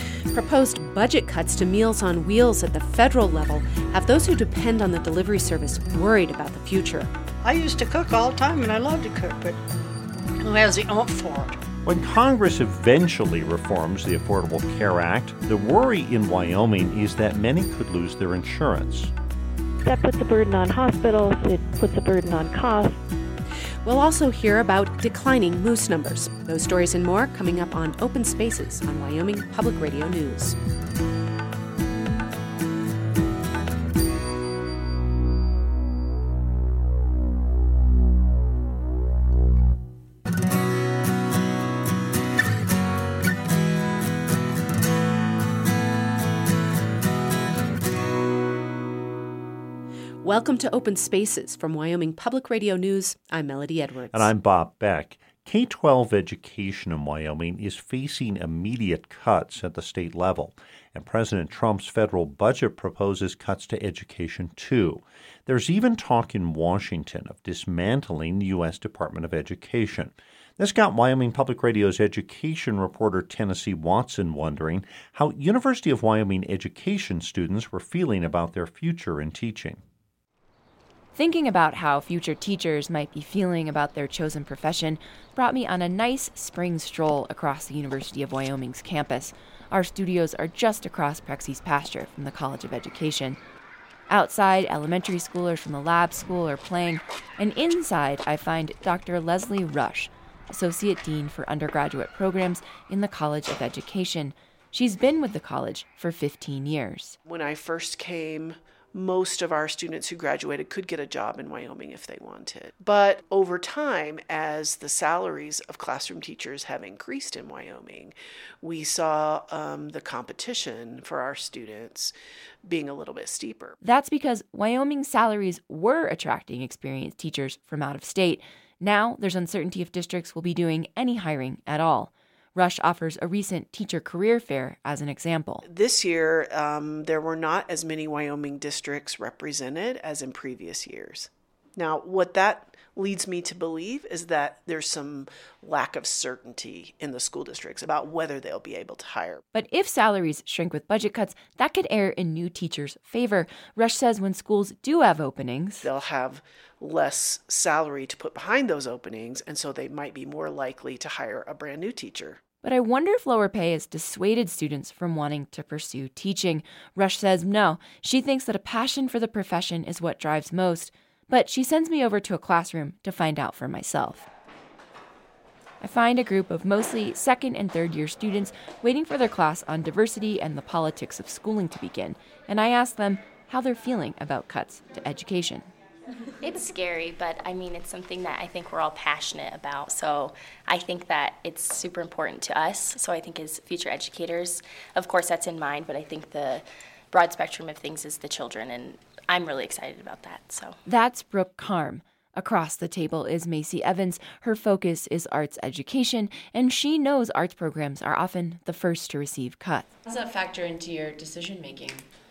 Proposed budget cuts to Meals on Wheels at the federal level have those who depend on the delivery service worried about the future. I used to cook all the time and I love to cook, but who has the oomph for it? When Congress eventually reforms the Affordable Care Act, the worry in Wyoming is that many could lose their insurance. That puts a burden on hospitals, it puts a burden on costs. We'll also hear about declining moose numbers. Those stories and more coming up on Open Spaces on Wyoming Public Radio News. Welcome to Open Spaces from Wyoming Public Radio News. I'm Melody Edwards. And I'm Bob Beck. K 12 education in Wyoming is facing immediate cuts at the state level, and President Trump's federal budget proposes cuts to education too. There's even talk in Washington of dismantling the U.S. Department of Education. This got Wyoming Public Radio's education reporter Tennessee Watson wondering how University of Wyoming education students were feeling about their future in teaching. Thinking about how future teachers might be feeling about their chosen profession brought me on a nice spring stroll across the University of Wyoming's campus. Our studios are just across Prexy's pasture from the College of Education. Outside, elementary schoolers from the lab school are playing, and inside, I find Dr. Leslie Rush, Associate Dean for Undergraduate Programs in the College of Education. She's been with the college for 15 years. When I first came, most of our students who graduated could get a job in Wyoming if they wanted. But over time, as the salaries of classroom teachers have increased in Wyoming, we saw um, the competition for our students being a little bit steeper. That's because Wyoming salaries were attracting experienced teachers from out of state. Now there's uncertainty if districts will be doing any hiring at all. Rush offers a recent teacher career fair as an example. This year, um, there were not as many Wyoming districts represented as in previous years. Now, what that leads me to believe is that there's some lack of certainty in the school districts about whether they'll be able to hire. But if salaries shrink with budget cuts, that could err in new teachers' favor. Rush says when schools do have openings, they'll have less salary to put behind those openings, and so they might be more likely to hire a brand new teacher. But I wonder if lower pay has dissuaded students from wanting to pursue teaching. Rush says no. She thinks that a passion for the profession is what drives most but she sends me over to a classroom to find out for myself. I find a group of mostly second and third year students waiting for their class on diversity and the politics of schooling to begin, and I ask them how they're feeling about cuts to education. It's scary, but I mean, it's something that I think we're all passionate about. So I think that it's super important to us. So I think as future educators, of course, that's in mind, but I think the broad spectrum of things is the children and I'm really excited about that. So that's Brooke Carm. Across the table is Macy Evans. Her focus is arts education, and she knows arts programs are often the first to receive cuts. How does that factor into your decision making?